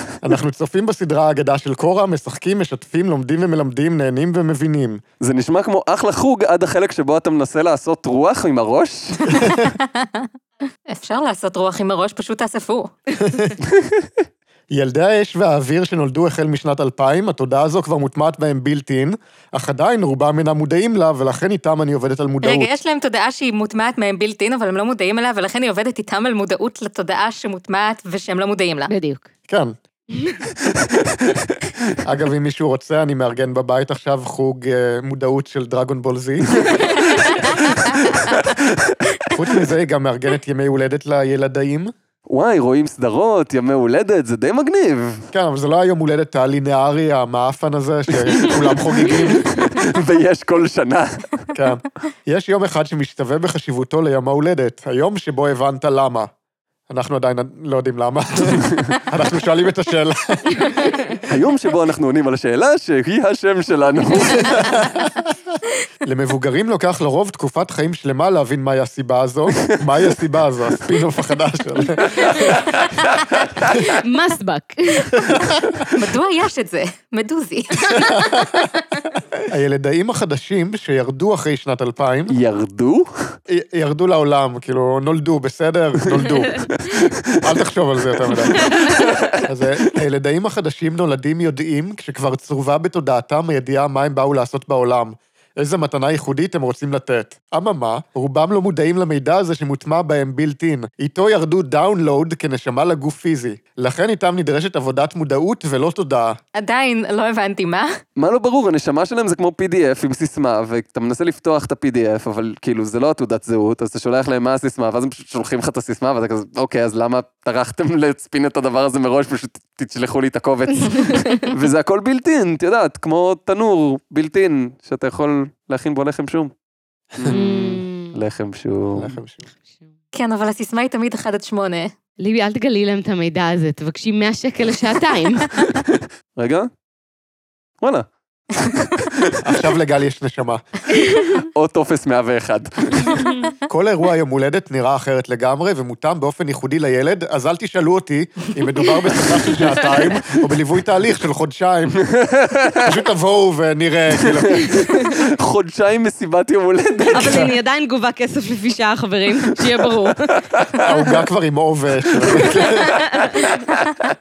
אנחנו צופים בסדרה האגדה של קורה, משחקים, משתפים, לומדים ומלמדים, נהנים ומבינים. זה נשמע כמו אחלה חוג עד החלק שבו אתה מנסה לעשות רוח עם הראש? אפשר לעשות רוח עם הראש, פשוט תאספו. ילדי האש והאוויר שנולדו החל משנת 2000, התודעה הזו כבר מוטמעת בהם built in, אך עדיין רובם אינם מודעים לה, ולכן איתם אני עובדת על מודעות. רגע, יש להם תודעה שהיא מוטמעת מהם בילט אין, אבל הם לא מודעים אליה, ולכן היא עובדת איתם על מודעות לתודעה שמוטמעת ושהם לא מודעים לה. בדיוק. כן. אגב, אם מישהו רוצה, אני מארגן בבית עכשיו חוג אה, מודעות של דרגון בול זי. חוץ מזה, היא גם מארגנת ימי הולדת לילדאים. וואי, רואים סדרות, ימי הולדת, זה די מגניב. כן, אבל זה לא היום הולדת הלינארי, המאפן הזה, שכולם חוגגים. ויש כל שנה. כן. יש יום אחד שמשתווה בחשיבותו ליום ההולדת, היום שבו הבנת למה. אנחנו עדיין לא יודעים למה. אנחנו שואלים את השאלה. היום שבו אנחנו עונים על השאלה שהיא השם שלנו. למבוגרים לוקח לרוב תקופת חיים שלמה להבין מהי הסיבה הזו. מהי הסיבה הזו, הספינוף החדש הזה. מסבק. מדוע יש את זה? מדוזי. הילדאים החדשים שירדו אחרי שנת 2000, ירדו? י- ירדו לעולם, כאילו, נולדו, בסדר? נולדו. אל תחשוב על זה יותר מדי. אז אה, הילדאים החדשים נולדים יודעים כשכבר צרובה בתודעתם הידיעה מה הם באו לעשות בעולם. איזה מתנה ייחודית הם רוצים לתת. אממה, רובם לא מודעים למידע הזה שמוטמע בהם built in. איתו ירדו דאונלואוד כנשמה לגוף פיזי. לכן איתם נדרשת עבודת מודעות ולא תודעה. עדיין לא הבנתי מה. מה לא ברור, הנשמה שלהם זה כמו PDF עם סיסמה, ואתה מנסה לפתוח את ה-PDF, אבל כאילו זה לא התעודת זהות, אז אתה שולח להם מה הסיסמה, ואז הם פשוט שולחים לך את הסיסמה, ואתה כזה, אוקיי, אז למה טרחתם להצפין את הדבר הזה מראש, פשוט תשלחו לי את הקובץ. וזה הכל בילטין, את יודעת, כמו תנור בילטין, שאתה יכול להכין בו לחם שום. Mm. לחם שום. לחם שלי. כן, אבל הסיסמה היא תמיד 1 עד 8. ליבי, אל תגלי להם את המידע הזה, תבקשי 100 שקל לשעתיים. רגע? וואלה. עכשיו לגל יש נשמה. או טופס 101. כל אירוע יום הולדת נראה אחרת לגמרי ומותאם באופן ייחודי לילד, אז אל תשאלו אותי אם מדובר בשיחה של שעתיים או בליווי תהליך של חודשיים. פשוט תבואו ונראה, כאילו. חודשיים מסיבת יום הולדת. אבל אני עדיין גובה כסף לפי שעה, חברים, שיהיה ברור. העוגה כבר עם עובש.